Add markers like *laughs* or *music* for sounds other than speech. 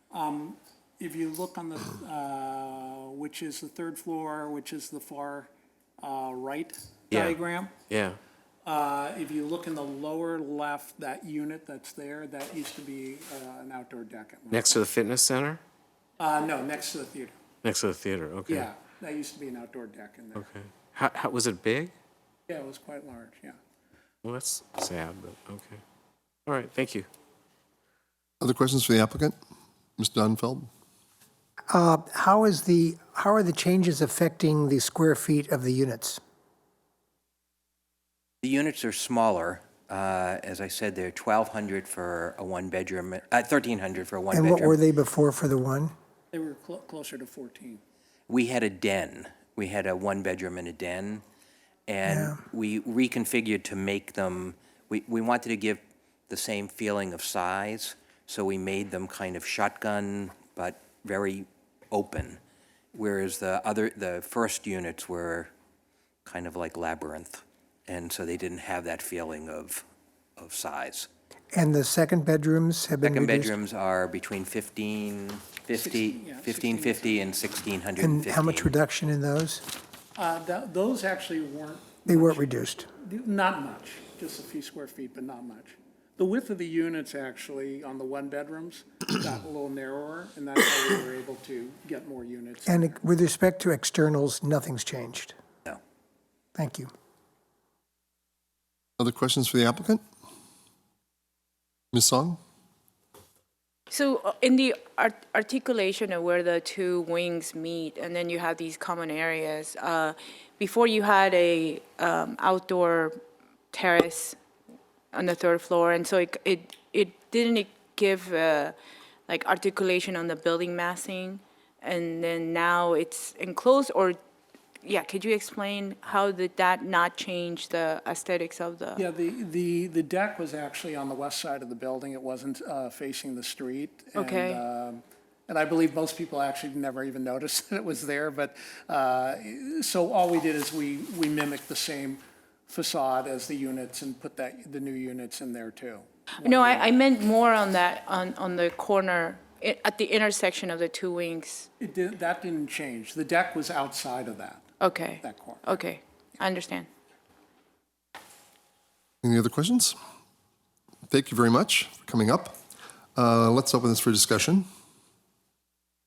If you look on the, uh, which is the third floor, which is the far, uh, right Yeah. diagram. Yeah, Uh, if you look in the lower left, that unit that's there, that used to be, uh, an outdoor deck. at one- next to the fitness center? Uh, no, next to the theater. Next to the theater, okay. Yeah, that used to be an outdoor deck in there. Okay. How, how, was it big? Yeah, it was quite large, yeah. Well, that's sad, but okay. All right, thank you. Other questions for the applicant? Ms. Dunfeld? Uh, How is the, how are the changes affecting the square feet of the units? The units are smaller. Uh, As I said, they're 1,200 for a one-bedroom, uh, 1,300 for a And what were one-bedroom. they before for the one? They were clo- closer to 14. We had a den. We had a one-bedroom and a den. And we reconfigured to make them, we we wanted to give the same feeling of size, so we made them kind of shotgun, but very open. Whereas the other, the first units were kind of like labyrinth, and so they didn't have that feeling of, of size. And the second bedrooms have been Second reduced? bedrooms are between 1550, 1550 and 1650. And how much reduction in those? Uh, tha- Those actually weren't, They weren't reduced. not much, just a few square feet, but not much. The width of the units actually on the one-bedrooms got a little narrower, and that's how we were able to get more units. in And there. with respect to externals, nothing's changed? No. Thank you. Other questions for the applicant? Ms. Song? So uh, in the art- articulation of where the two wings meet, and then you have these common areas, uh, before you had a um, outdoor terrace on the third floor, and so it, it, it didn't give uh, like articulation on the building massing, and then now it's enclosed, or, yeah, could you explain how did that not change the aesthetics of the? Yeah, the, the, the deck was actually on the west side of the building. It wasn't uh, facing the street. and, Okay. um, And I believe most people actually never even noticed *laughs* that it was there, but, uh, so all we did is we, we mimicked the same facade as the units and put that, the new units in there too. No, I, I meant more on that, on, on the corner, i- at the intersection of the two wings. It did, that didn't change. The deck was outside of that, Okay, that corner. okay, I understand. Any other questions? Thank you very much for coming up. Uh, Let's open this for discussion.